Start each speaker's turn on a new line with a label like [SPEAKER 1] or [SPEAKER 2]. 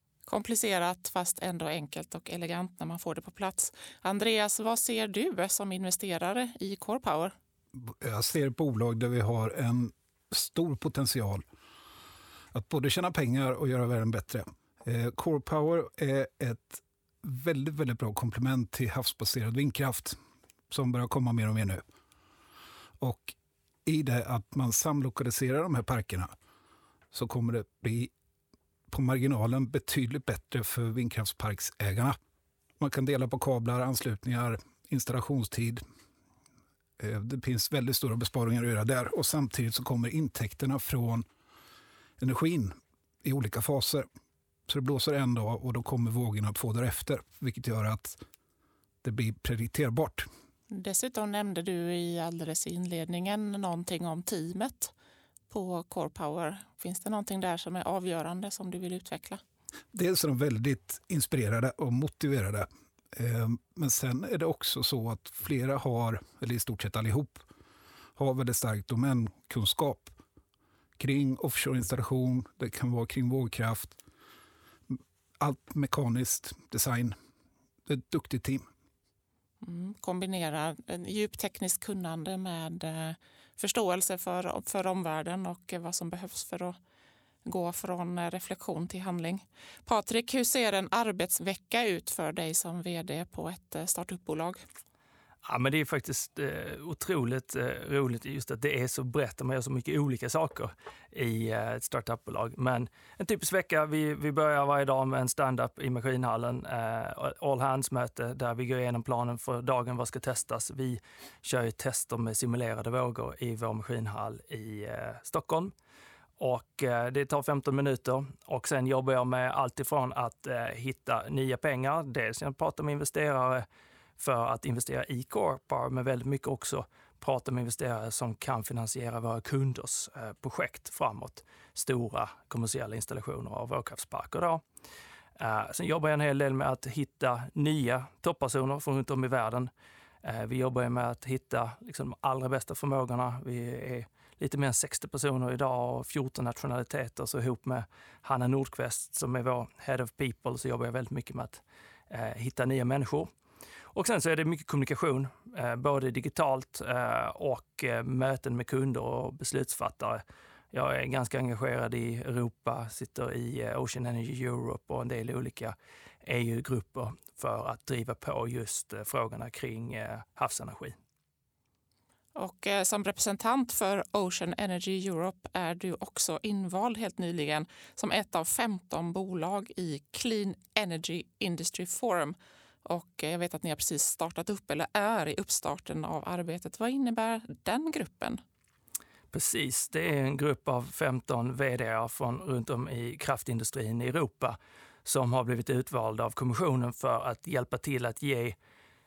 [SPEAKER 1] Komplicerat fast ändå enkelt och elegant när man får det på plats. Andreas, vad ser du som investerare i Core Power?
[SPEAKER 2] Jag ser ett bolag där vi har en stor potential att både tjäna pengar och göra världen bättre. Eh, Core Power är ett väldigt, väldigt bra komplement till havsbaserad vindkraft som börjar komma mer och mer nu. Och i det att man samlokaliserar de här parkerna så kommer det bli på marginalen betydligt bättre för vindkraftsparksägarna. Man kan dela på kablar, anslutningar, installationstid. Eh, det finns väldigt stora besparingar att göra där och samtidigt så kommer intäkterna från energin i olika faser. Så det blåser en dag och då kommer vågorna två därefter, vilket gör att det blir predikterbart.
[SPEAKER 1] Dessutom nämnde du i alldeles i inledningen någonting om teamet på Core Power. Finns det någonting där som är avgörande som du vill utveckla?
[SPEAKER 2] Dels är de väldigt inspirerade och motiverade. Ehm, men sen är det också så att flera har, eller i stort sett allihop, har väldigt stark domänkunskap kring offshoreinstallation, det kan vara kring vågkraft, allt mekaniskt, design. Det är ett duktigt team.
[SPEAKER 1] Mm, kombinera djupt tekniskt kunnande med eh, förståelse för, för omvärlden och eh, vad som behövs för att gå från eh, reflektion till handling. Patrik, hur ser en arbetsvecka ut för dig som vd på ett startupbolag?
[SPEAKER 3] Ja, men det är faktiskt eh, otroligt eh, roligt just att det är så brett och man gör så mycket olika saker i eh, ett startupbolag. Men en typisk vecka, vi, vi börjar varje dag med en stand-up i maskinhallen, eh, all hands-möte där vi går igenom planen för dagen, vad ska testas. Vi kör ju tester med simulerade vågor i vår maskinhall i eh, Stockholm. Och eh, det tar 15 minuter och sen jobbar jag med allt ifrån att eh, hitta nya pengar, dels genom att prata med investerare, för att investera i Corpar, men väldigt mycket också prata med investerare som kan finansiera våra kunders eh, projekt framåt. Stora kommersiella installationer av vågkraftsparker. Då. Eh, sen jobbar jag en hel del med att hitta nya toppersoner från runt om i världen. Eh, vi jobbar med att hitta liksom, de allra bästa förmågorna. Vi är lite mer än 60 personer idag och 14 nationaliteter. Så ihop med Hanna Nordqvist som är vår Head of People så jobbar jag väldigt mycket med att hitta nya människor. Och sen så är det mycket kommunikation, eh, både digitalt eh, och eh, möten med kunder och beslutsfattare. Jag är ganska engagerad i Europa, sitter i Ocean Energy Europe och en del olika EU-grupper för att driva på just frågorna kring havsenergi.
[SPEAKER 1] Och som representant för Ocean Energy Europe är du också invald helt nyligen som ett av 15 bolag i Clean Energy Industry Forum och jag vet att ni har precis startat upp eller är i uppstarten av arbetet. Vad innebär den gruppen?
[SPEAKER 3] Precis, det är en grupp av 15 vd från runt om i kraftindustrin i Europa som har blivit utvalda av kommissionen för att hjälpa till att ge